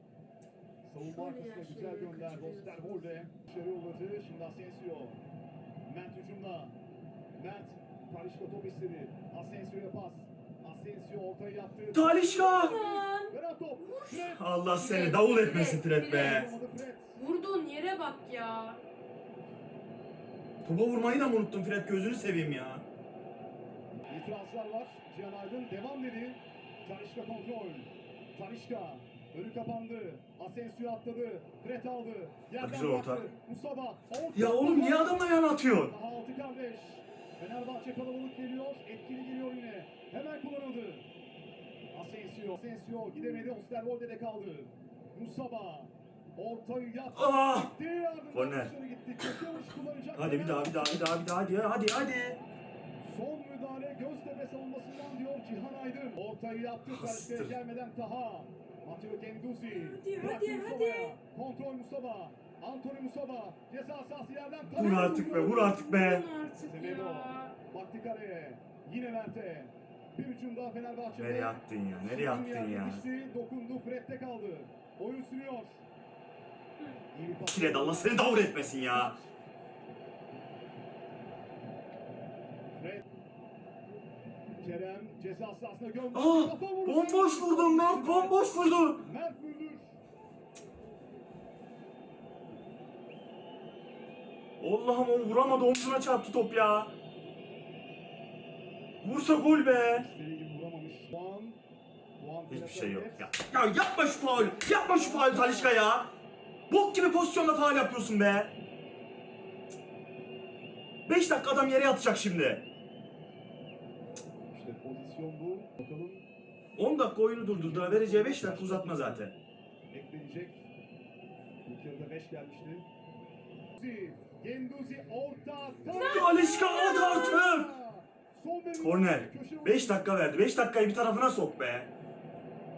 Savunma arkasına güzel kaçırıyorsun. Osterwolde. Dışarı yolladı. Şimdi Asensio. Mert hücumda. Mert Karışka top istedi. Asensio'ya pas. Asensio ortayı yaptı. Talişka! Top. Allah seni davul etmesin Fred be. Vurduğun yere bak ya. Topa vurmayı da mı unuttun Fred gözünü seveyim ya. İtirazlar var. Cihan Aydın devam dedi. Talişka kontrol. Talişka. Önü kapandı. Asensio atladı. Fred aldı. Yerden güzel orta. Orta. Ya oğlum niye adamla yan atıyor? Daha altı kardeş. Fenerbahçe kalabalık geliyor. Etkili geliyor yine. Hemen kullanıldı. Asensio. Asensio gidemedi. Osterwolde'de kaldı. Mustafa. Ortayı yaptı. Ah! Gitti. Ardından Korner. dışarı gitti. Kullanacak. Hadi bir daha bir daha bir daha bir daha hadi hadi hadi. Müdahale Göztepe savunmasından diyor Cihan Aydın. Ortayı yaptı. Karşıya gelmeden Taha. Matteo Genduzi. Hadi, hadi, Mustafa'ya. Kontrol Mustafa. Antony Mustafa. Ceza sahası yerden. Vur artık be vur artık be. Semedo. ya. Baktı kaleye. Yine Mert'e. Bir hücum daha Fenerbahçe'de. Nereye attın ya? Nereye attın ya? Yetişti, dokundu. Fred'de kaldı. Oyun sürüyor. Fred Allah seni davul etmesin ya. Fred. Kerem ceza sahasına gönderdi. Ah! Kafa vurdu. Bomboş vurdun Mert bomboş vurdu. Mert Müldür. Allah'ım o vuramadı omzuna çarptı top ya. Vursa gol be. İstediği gibi vuramamış. Doğan. Doğan Hiçbir şey yok. Ya, ya yapma şu faul. Yapma şu faul Talişka ya. Bok gibi pozisyonda faul yapıyorsun be. 5 dakika adam yere yatacak şimdi. Pozisyon bu. Bakalım 10 dakika oyunu durdurdular. Vereceği 5 dakika uzatma zaten. eklenecek. İlk yarıda 5 gelmişti. Genduzi orta. Talişka at artık. Son Korner. köşe vuruşu. 5 dakika verdi. 5 dakikayı bir tarafına sok be.